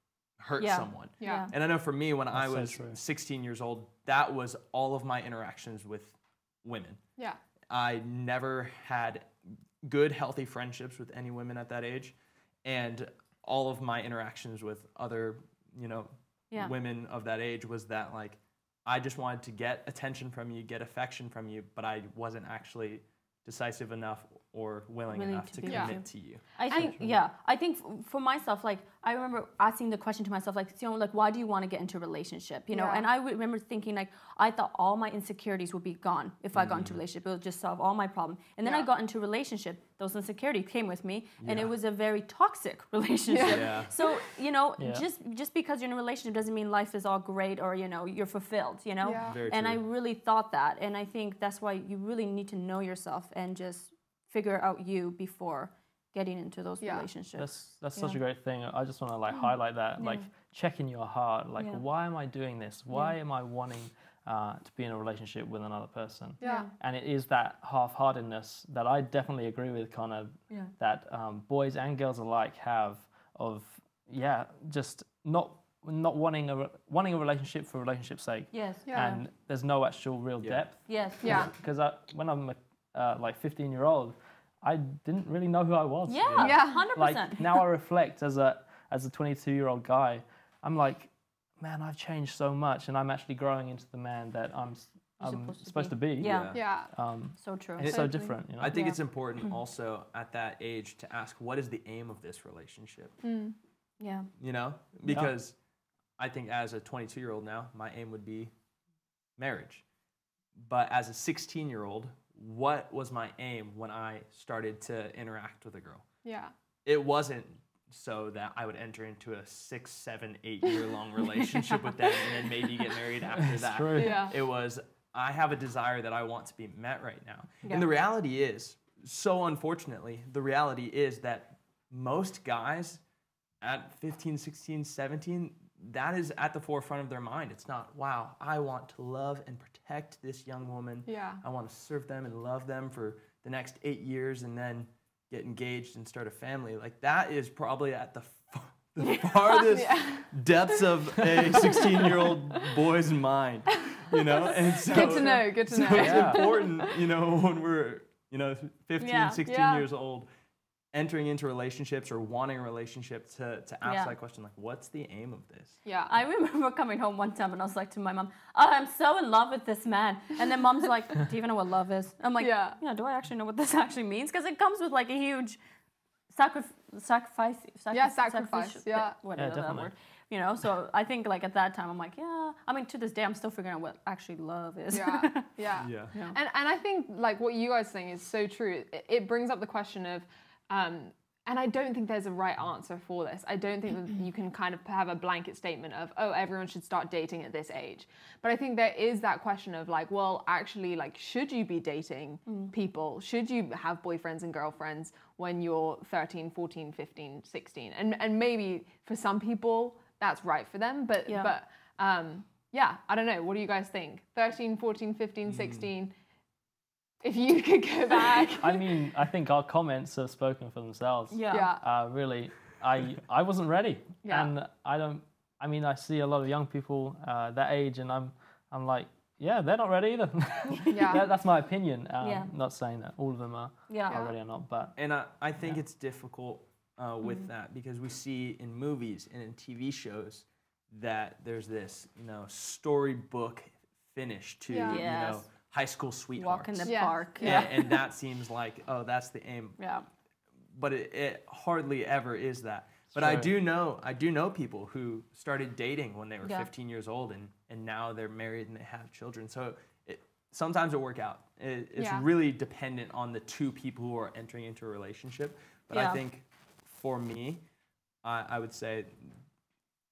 hurt Yeah. someone Yeah. and i know for me when i That's so was true. 16 years old that was all of my interactions with women Yeah. I never had good, healthy friendships with any women at that age, and all of my interactions with other, you know, Yeah. women of that age was that like I just wanted to get attention from you, get affection from you, but I wasn't actually decisive enough or willing Willing enough to to commit with to you. I think, yeah, I think f- for myself, like I remember asking the question to myself, like, you know, like, why do you want to get into a relationship? You know, Yeah. and I remember thinking, like, I thought all my insecurities would be gone if I got into a mm. relationship. It would just solve all my problem. And then I got into a relationship. Those insecurities came with me, and it was a very toxic relationship. Yeah. So you know, Yeah. just just because you're in a relationship doesn't mean life is all great or you know you're fulfilled. You know, Yeah. Very and I really thought that, and I think that's why you really need to know yourself and just figure out you before getting into those Yeah. relationships. That's that's such a great thing. I just want to like highlight that, like check in your heart, like Yeah. why am I doing this? Why am I wanting uh, to be in a relationship with another person? Yeah. And it is that half-heartedness that I definitely agree with, Connor. Yeah. That um, boys and girls alike have of yeah, just not not wanting a re- wanting a relationship for relationship's sake, Yes. Yeah. and there's no actual real Yeah. depth. Yes. Yeah. Because I, when I'm a, uh, like 15 year old, I didn't really know who I was. Yeah. Yeah. Hundred Like percent. now I reflect as a as a 22 year old guy, I'm like, man, I've changed so much, and I'm actually growing into the man that I'm s- I'm supposed to supposed, be. to be. Yeah. Yeah. Um, So true. and it's So so true. different, you know. I think Yeah. it's important also at that age to ask what is the aim of this relationship? yeah. you know because i think as a 22 year old now my aim would be marriage but as a 16 year old what was my aim when i started to interact with a girl Yeah. it wasn't so that i would enter into a six seven eight year long relationship with them and then maybe get married after that true. Yeah. it was i have a desire that i want to be met right now Yeah. and the reality is so unfortunately the reality is that most guys at 15 16 17 that is at the forefront of their mind it's not wow i want to love and protect this young woman Yeah. i want to serve them and love them for the next eight years and then get engaged and start a family like that is probably at the, f- the farthest depths of a 16 year old boy's mind you know and so Good to know. Good to so know. it's Yeah. important, you know, when we're, you know, 15, Yeah. 16 Yeah. years old, entering into relationships or wanting a relationship to, to ask Yeah. that question, like, what's the aim of this? Yeah. I remember coming home one time and I was like to my mom, oh, I'm so in love with this man. And then mom's like, Do you even know what love is? I'm like, Yeah. Yeah, do I actually know what this actually means? Because it comes with like a huge sacrif- sacrifice. sacri- Yeah, sacrifice, sacrificial- yeah. Whatever that definitely. word. You know, so I think like at that time, I'm like, yeah. I mean, to this day, I'm still figuring out what actually love is. Yeah. Yeah. Yeah. And and I think like what you guys are saying is so true. It, it brings up the question of, um, and I don't think there's a right answer for this. I don't think that you can kind of have a blanket statement of oh everyone should start dating at this age. But I think there is that question of like well actually like should you be dating people? Should you have boyfriends and girlfriends when you're 13, 14, 15, 16? And and maybe for some people that's right for them, but Yeah. but um, yeah, I don't know. What do you guys think? 13, 14, 15, Hmm. 16. If you could go back. I mean, I think our comments have spoken for themselves. Yeah. yeah. Uh, really, I I wasn't ready, Yeah. and I don't. I mean, I see a lot of young people uh, that age, and I'm I'm like, yeah, they're not ready either. Yeah. that, that's my opinion. Um, Yeah. Not saying that all of them are, Yeah. are ready or not, but And I, I think it's difficult uh, with Mm-hmm. that because we see in movies and in TV shows that there's this, you know, storybook finish to, Yeah. you know, Yes. High school sweethearts. Walk in the Yeah. park. and, Yeah. and that seems like, oh, that's the aim. Yeah. but it, it hardly ever is that. But I do know I do know people who started dating when they were Yeah. 15 years old and and now they're married and they have children. So it, sometimes it work out. It, it's Yeah. really dependent on the two people who are entering into a relationship. But I think for me, I, I would say.